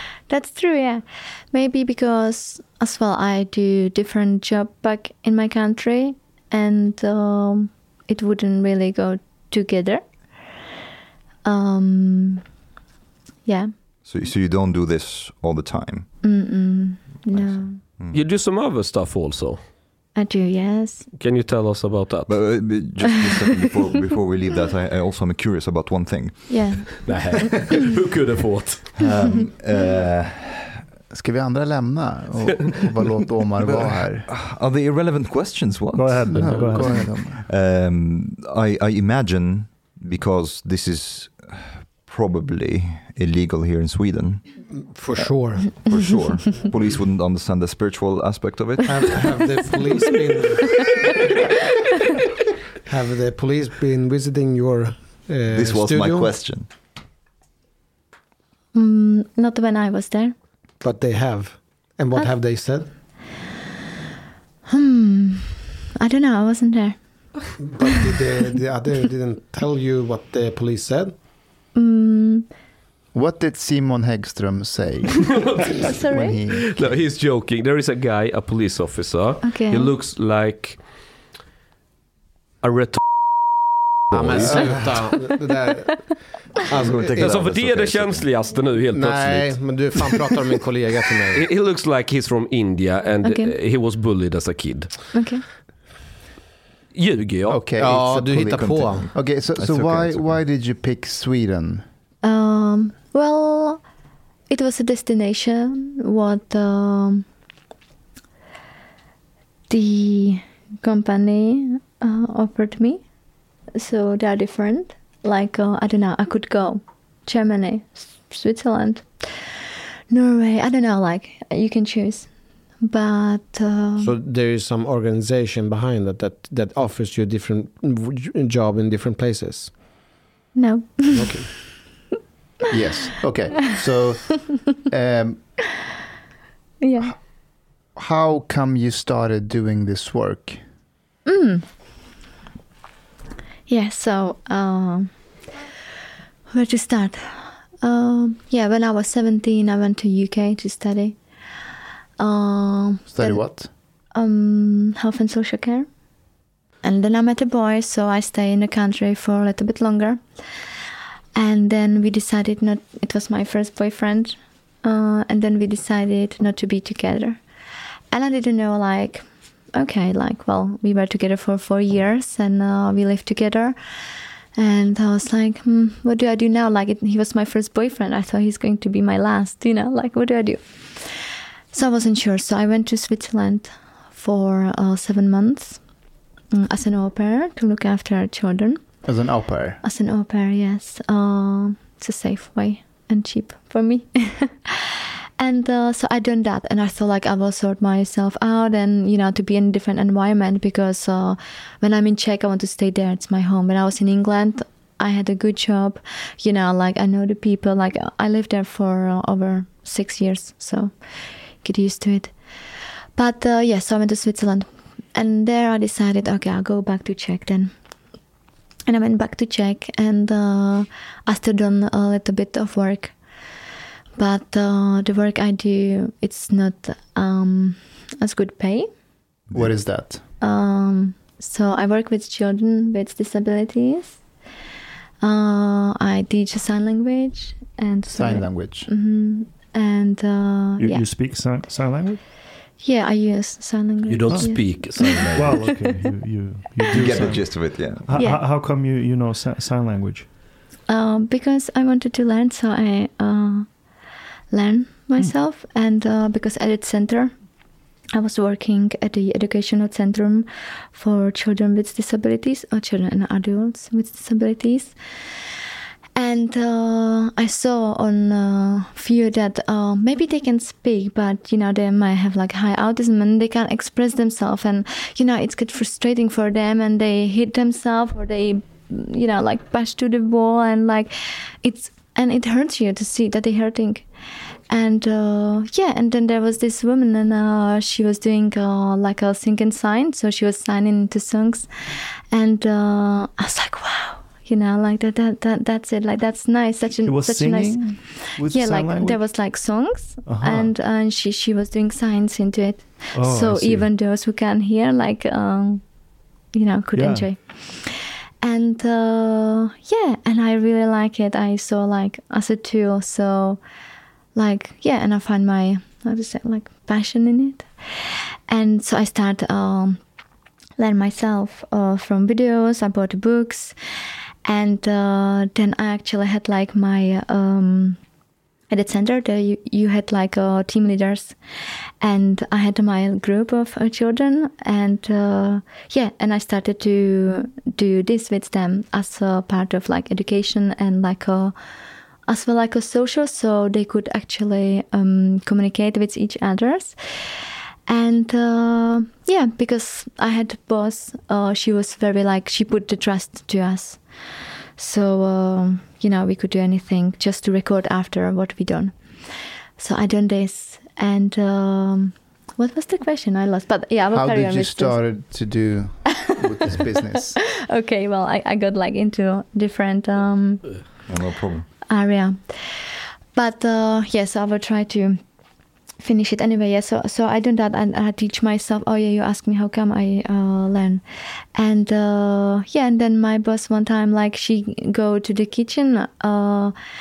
That's true, yeah. Maybe because as well I do different job back in my country and um, it wouldn't really go together. Um, yeah. So, so you don't do this all the time. Mm-mm. No, Mm. You do some other stuff also. I do. Yes. Can you tell us about that? But uh, just second before, before we leave that, I, I also am curious about one thing. Yeah. Who could have thought? Um, uh, Ska vi andra lämna och, och bara låta Omar vara här? are they irrelevant questions? What? Go ahead. No, go ahead. go ahead. Um, I, I imagine because this is probably illegal here in Sweden, For sure. for sure. Police wouldn't understand the spiritual aspect of it. Have, have the police been have the police been visiting your uh, This was studio, my question. Mm, not when I was there. But they have. And what Uh, have they said? Hmm. I don't know. I wasn't there. But did the, the other didn't tell you what the police said? Mm, What did Simon Häggström say when sorry. he? No, he's joking. There is a guy, a police officer. Okay. He looks like a ret... Ja, men sluta. Det där. Alltså, it Alltså för det är det känsligaste nu helt nej, plötsligt. men du fan pratar om min kollega till mig. He, he looks like he's from India and Okay. he was bullied as a kid. Okay. Ljuger jag? Okay, Ja, a du hittar på. content. Okay, so so okay, why okay. why did you pick Sweden? Um, well, it was a destination what um, the company uh, offered me. So they are different. Like uh, I don't know, I could go Germany, S- Switzerland, Norway. I don't know. Like you can choose, but uh, So there is some organization behind that that, that offers you a different job in different places. no. Okay. Yes. Okay. So, um, yeah. how come you started doing this work? Mm. Yeah, so um, where to start? Um, yeah, when I was 17, I went to UK to study. Um, Study what? Um, health and social care. And then I met a boy, so I stay in the country for a little bit longer. And then we decided not. It was my first boyfriend, uh, and then we decided not to be together. And I didn't know, like, okay, like, well, we were together for four years, and uh, we lived together. And I was like, hmm, what do I do now? Like, it, he was my first boyfriend. I thought he's going to be my last. You know, like, what do I do? So I wasn't sure. So I went to Switzerland for uh, seven months mm, as an au pair to look after children. As an au pair. As an au pair, yes. Uh, it's a safe way and cheap for me. and uh, so I done that, and I thought like I will sort myself out, and you know, to be in a different environment because uh, when I'm in Czech, I want to stay there. It's my home. When I was in England, I had a good job. You know, like I know the people. Like I lived there for uh, over six years, so get used to it. But uh, yes, I went to Switzerland, and there I decided, okay, I'll go back to Czech then and I went back to Czech and uh, I still done a little bit of work, but uh, the work I do it's not um, as good pay. What is that? Um, so I work with children with disabilities. Uh, I teach sign language and Sign language. hmm and uh, You, yeah, you speak sign, sign language? yeah, I use sign language. You don't yeah. speak sign language. Well, okay. You, you, you You get the gist of it, yeah. H- Yeah. h- how come you, you know sign language? Um, because I wanted to learn, so I uh, learn myself, and uh, because at its center, I was working at the educational centrum for children with disabilities or children and adults with disabilities. And uh, I saw on uh, few that uh, maybe they can speak, but you know they might have like high autism and they can't express themselves, and you know it's get frustrating for them, and they hit themselves or they, you know, like bash to the wall, and like it's and it hurts you to see that they're hurting. And uh, yeah, and then there was this woman, and uh, she was doing uh, like a sing and sign, so she was signing into songs, and uh, I was like, wow, you know, like that, that, that that's it, like that's nice, such a was such a nice yeah like language? there was like songs Uh-huh. and and she she was doing signs into it. Oh, so even those who can hear like um you know could Yeah. enjoy. And uh yeah and i really like it. I saw like as a tool so like yeah and i find my how to say like passion in it. And so i start um learn myself uh, from videos. I bought books and uh, then i actually had like my um at the center there you, you had like uh, team leaders. And i had my group of uh, children. And uh, yeah and i started to do this with them as a part of like education and like a as well like a social so they could actually um, communicate with each others and uh, yeah because i had a boss uh, she was very like she put the trust to us so um, you know we could do anything just to record after what we done. So I done this, and um, what was the question? I lost. But yeah, I will How did you with this. to do with this business? Okay, well I, I got like into different um, Oh, no problem. area. But uh, yes, I will try to finish it anyway. Yeah, so so I do that and I teach myself. Oh yeah, you ask me how come I uh, learn, and uh, yeah, and then my boss one time like she go to the kitchen. Uh,